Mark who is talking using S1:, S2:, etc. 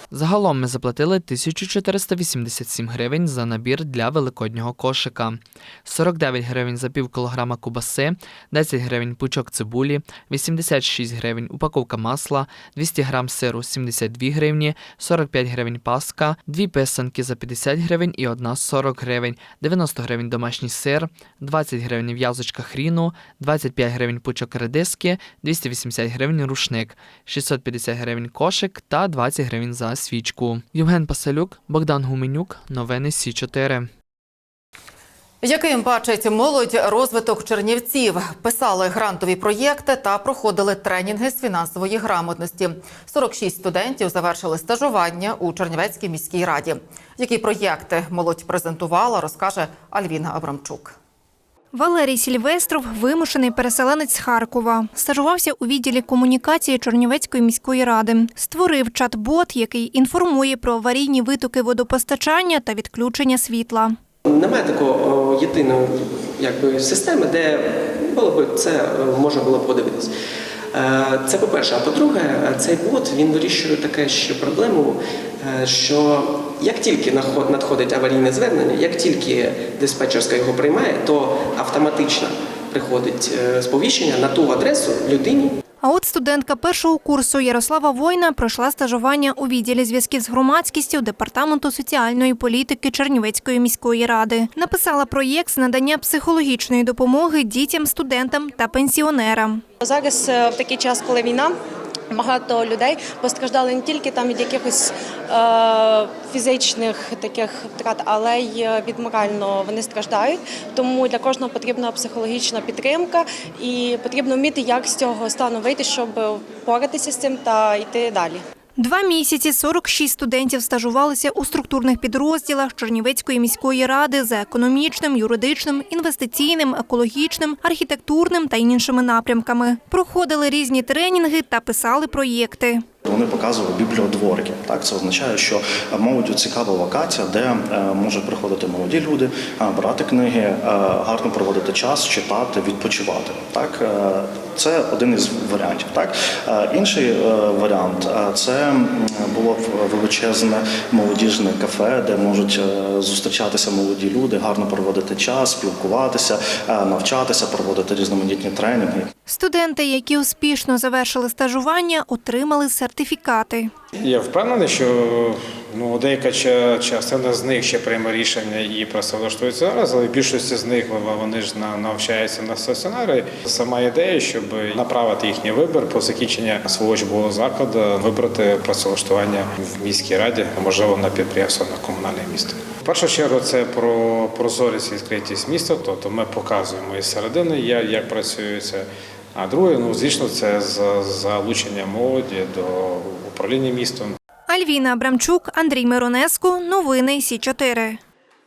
S1: Загалом ми заплатили 1487 гривень за набір для великоднього кошика, 49 гривень за пів кілограма кубаси, 10 гривень пучок цибулі, 86 гривень упаковка масла, 200 грам сиру 72 гривні, 45 гривень паска, дві писанки за 50 гривень і одна 40 гривень, 90 гривень домашній сир, 20 гривень в'язочка хріну, 25 гривень пучок редиски, 280 гривень рушник, 650 гривень кошик та 20 гривень за свічку. Євген Пасалюк, Богдан Гуменюк, новини Сі 4
S2: Яким бачить молодь розвиток чернівців? Писали грантові проєкти та проходили тренінги з фінансової грамотності. 46 студентів завершили стажування у Чернівецькій міській раді. Які проєкти молодь презентувала, розкаже Альвіна Абрамчук.
S3: Валерій Сільвестров – вимушений переселенець з Харкова. Стажувався у відділі комунікації Чернівецької міської ради. Створив чат-бот, який інформує про аварійні витоки водопостачання та відключення світла.
S4: Немає такого єдиної якби, системи, де було б це е, можна було подивитись. Е, Це по-перше. А по-друге, цей бот він вирішує таке ще проблему, е, що як тільки надходить аварійне звернення, як тільки диспетчерська його приймає, то автоматично приходить е, сповіщення на ту адресу людині,
S3: А от студентка першого курсу Ярослава Война пройшла стажування у відділі зв'язків з громадськістю Департаменту соціальної політики Чернівецької міської ради. Написала проєкт з надання психологічної допомоги дітям, студентам та пенсіонерам.
S5: Зараз е, в такий час, коли війна. Багато людей постраждали не тільки там від якихось е, фізичних таких втрат, але й е, від морального вони страждають. Тому для кожного потрібна психологічна підтримка, і потрібно вміти, як з цього стану вийти, щоб впоратися з цим та йти далі.
S3: Два місяці 46 студентів стажувалися у структурних підрозділах Чернівецької міської ради за економічним, юридичним, інвестиційним, екологічним, архітектурним та іншими напрямками. Проходили різні тренінги та писали проєкти.
S6: Вони показували бібліодворики. Так це означає, що молодь цікава локація, де е, можуть приходити молоді люди, е, брати книги, е, гарно проводити час, читати, відпочивати. Так е, це один із варіантів. Так Е, інший е, варіант е, це було величезне молодіжне кафе, де можуть е, зустрічатися молоді люди, гарно проводити час, спілкуватися, е, навчатися, проводити різноманітні тренінги.
S3: Студенти, які успішно завершили стажування, отримали сертифікати.
S7: Я впевнений, що ну, деяка частина з них ще прийме рішення і працевлаштується зараз, але більшості з них вони ж на- навчаються на стаціонарі. Сама ідея, щоб направити їхній вибір по закінченні свого учбового закладу, вибрати працевлаштування в міській раді, а можливо на підприємство на комунальне місто. В першу чергу це про прозорість і відкритість міста, тобто ми показуємо із середини, як працюється. А друге, ну звісно, це за- залучення молоді до управління містом.
S3: Альвіна Абрамчук, Андрій Миронеску. Новини Сі 4